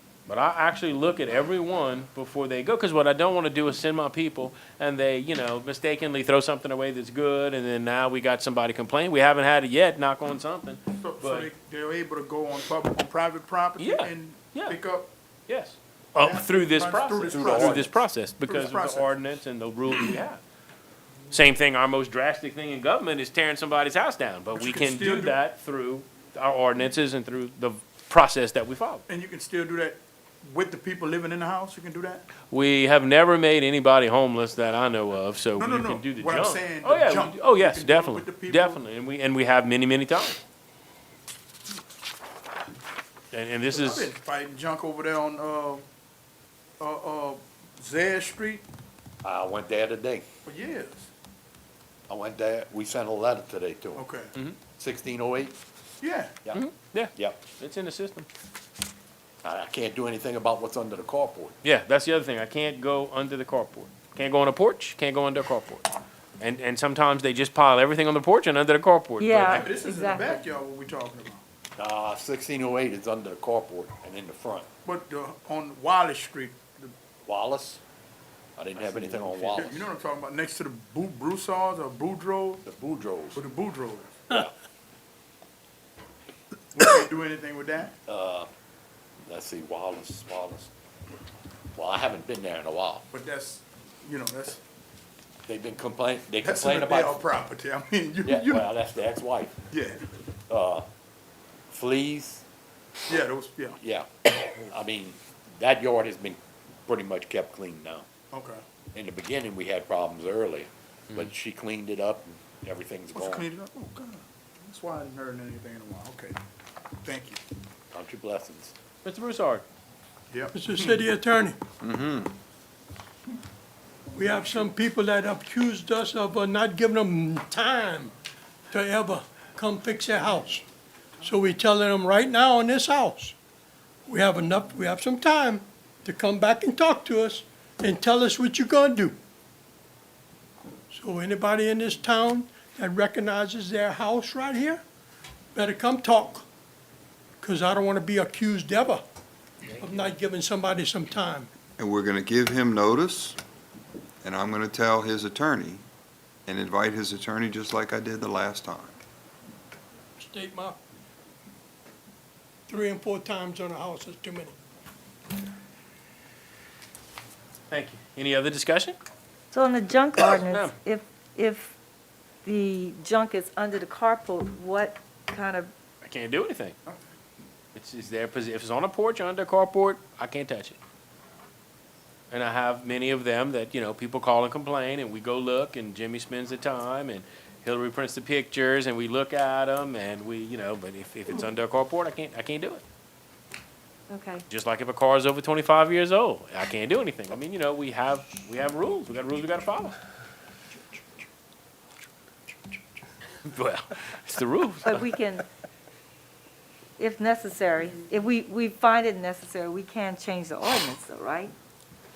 But I actually look at every one before they go, because what I don't want to do is send my people and they, you know, mistakenly throw something away that's good, and then now we got somebody complaining. We haven't had it yet, knock on something. So, so But- they, they're able to go on public, on private property Yeah, and yeah. pick up. Yes. Uh, through this Through process, this through process. this process, because of process. the ordinance and the rules we have. Same thing, our most drastic thing in government is tearing somebody's house down, but But we you can can still do do- that through our ordinances and through the process that we follow. And you can still do that with the people living in the house, you can do that? We have never made anybody homeless that I know of, so No, we no, no. can do the What I'm jump. saying, Oh, the yeah, we jump. do- oh, You yes, can do it with the definitely, people. definitely, and we, and we have many, many times. And, and this I've is, been fighting junk over there on, uh, uh, uh, Zaire Street I went there today, for years. I went there, we sent a letter today to him, Okay, sixteen oh eight, Mm-hmm. Mm-hmm. yeah. yeah, yeah, yeah. it's in the system. I, I can't do anything about what's under the carport. Yeah, that's the other thing. I can't go under the carport. Can't go on a porch, can't go under a carport. And, and sometimes they just pile everything on the porch and under the carport. but- Yeah. But This is in the Exactly. backyard what we talking about, Uh, sixteen oh eight is under the carport and in the front. but the, on Wallace Street, the- Wallace, I didn't have anything on Wallace, you know what I'm talking about, next to the Bu- Broussards or Boudreaux, the Boudreaux's. or the Boudreaux. We can't do anything with that? let's see, Wallace, Wallace. Well, I haven't been there in a while. But that's, you know, that's, They've been complaining, they that's complain an adult about, property, I mean, you, yeah, you, well, that's the ex-wife. yeah, Fleas, yeah, those, yeah, yeah. I mean, that yard has been pretty much kept clean now. okay. In the beginning, we had problems earlier, but she cleaned it up and everything's Let's gone. clean it up, oh, God, that's why I haven't heard anything in a while, okay, thank you. Country blessings. Mr. Broussard, Yep, Mr. City Attorney. We have some people that accused us of uh, not giving them time to ever come fix their house. So we telling them right now in this house, we have enough, we have some time to come back and talk to us and tell us what you're gonna do. So anybody in this town that recognizes their house right here, better come talk. Cause I don't wanna be accused ever of not giving somebody some time. And we're gonna give him notice, and I'm gonna tell his attorney, and invite his attorney just like I did the last time. State my, three and four times on a house is too many. thank you. Any other discussion? So on the junk Ma'am. ordinance, if, if the junk is under the carport, what kind of, I can't do anything. It's, it's their, posi- if it's on a porch or under a carport, I can't touch it. And I have many of them that, you know, people call and complain, and we go look, and Jimmy spends the time, and Hillary prints the pictures, and we look at them, and we, you know, but if, if it's under a carport, I can't, I can't do it. okay, Just like if a car is over twenty-five years old, I can't do anything. I mean, you know, we have, we have rules. We got rules we gotta follow. Well, it's the rules. but we can, if necessary, if we, we find it necessary, we can change the ordinance though, right?